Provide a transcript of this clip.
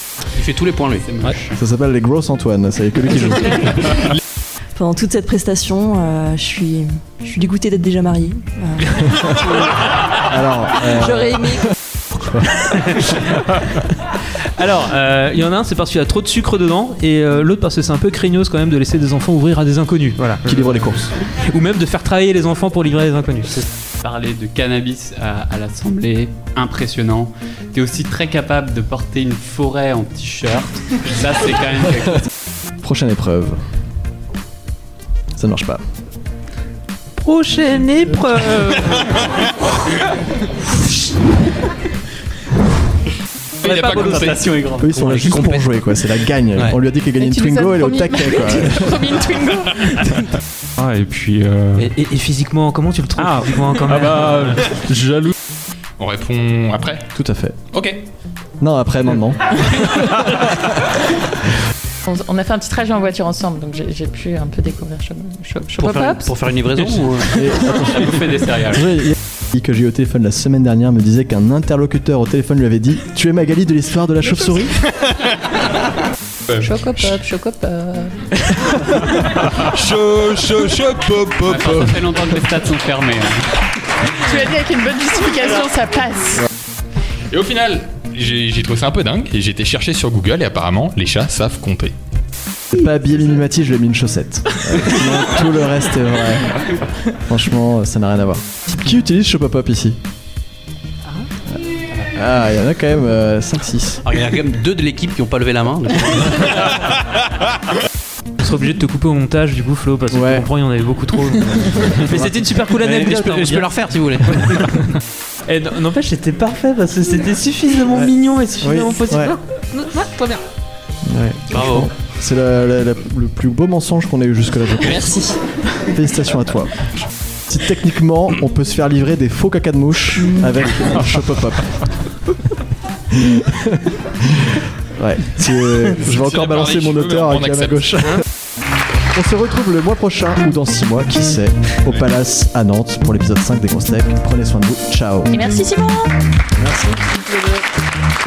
Il fait tous les points, lui. Ça s'appelle les Grosses Antoine, ça y est que lui qui joue. Pendant toute cette prestation, euh, je suis je suis dégoûtée d'être déjà mariée. Euh, Alors, euh, J'aurais aimé. Alors, euh, il y en a un, c'est parce qu'il y a trop de sucre dedans, et euh, l'autre parce que c'est un peu craignos quand même de laisser des enfants ouvrir à des inconnus. Voilà. qui livre les courses. Ou même de faire travailler les enfants pour livrer à des inconnus. Parler de cannabis à, à l'Assemblée, impressionnant. T'es aussi très capable de porter une forêt en t-shirt. Ça, c'est quand même quelque chose. Prochaine épreuve. Ça ne marche pas. Prochaine épreuve Il n'y a pas bolossé. compris. Eux, ils sont là juste pour jouer, quoi. C'est la gagne. Ouais. On lui a dit qu'il gagnait une Tu nous as Twingo, elle est au promis- taquet, quoi. promis une Twingo. Ah, et puis. euh, et, et- et physiquement, comment tu le trouves Ah. physiquement quand Ah même bah, jaloux. On répond après Tout à fait. Ok. Non, après, maintenant. On, on a fait un petit trajet en voiture ensemble, donc j'ai j'ai pu un peu découvrir Choco Choco- Choco Pour faire, Pops. pour faire une livraison ou... euh, Et attention, On fait des céréales. il y a une que j'ai eu au téléphone la semaine dernière me disait qu'un interlocuteur au téléphone lui avait dit Tu es Magali de l'histoire de la chauve-souris Choco Pop, Choco Pop. Chaud, chaud, chaud, pop, pop, Attends, ça fait longtemps que les stats sont fermés. hein. Tu l'as dit avec une bonne justification, ça passe. Et au final, j'ai j'ai trouvé ça un peu dingue et j'ai été chercher sur Google et apparemment, les chats savent compter. C'est Pas habillé Minimati, je lui ai mis une chaussette. Euh, sinon, tout le reste est vrai. Franchement, euh, ça n'a rien à voir. Qui utilise Chopopop ici Ah, il y en a quand même 5-6. Alors, il y en a quand même deux de l'équipe qui n'ont pas levé la main. donc- On sera obligé de te couper au montage du coup, Flo, parce que Ouais. tu comprends, il y en avait beaucoup trop. Mais c'était une super cool Mais anecdote. je peux, hein, je peux on la refaire si vous voulez. dirait. Eh, n- N'empêche, c'était parfait parce que c'était suffisamment mignon et suffisamment Oui, possible. ouais. Ouais. Bravo. C'est la- la- la- le plus beau mensonge qu'on ait eu jusque-là, je pense. Merci. Félicitations à toi. Si techniquement, on peut se faire livrer des faux caca de mouche avec un Chopopop. ouais, c'est- je vais Si elle a encore balancer parlé mon cheveux, auteur on avec la main accepte. gauche. On se retrouve le mois prochain ou dans 6 mois, qui sait, au Palace à Nantes pour l'épisode 5 des Grosses Tech. Prenez soin de vous, ciao Et merci Simon.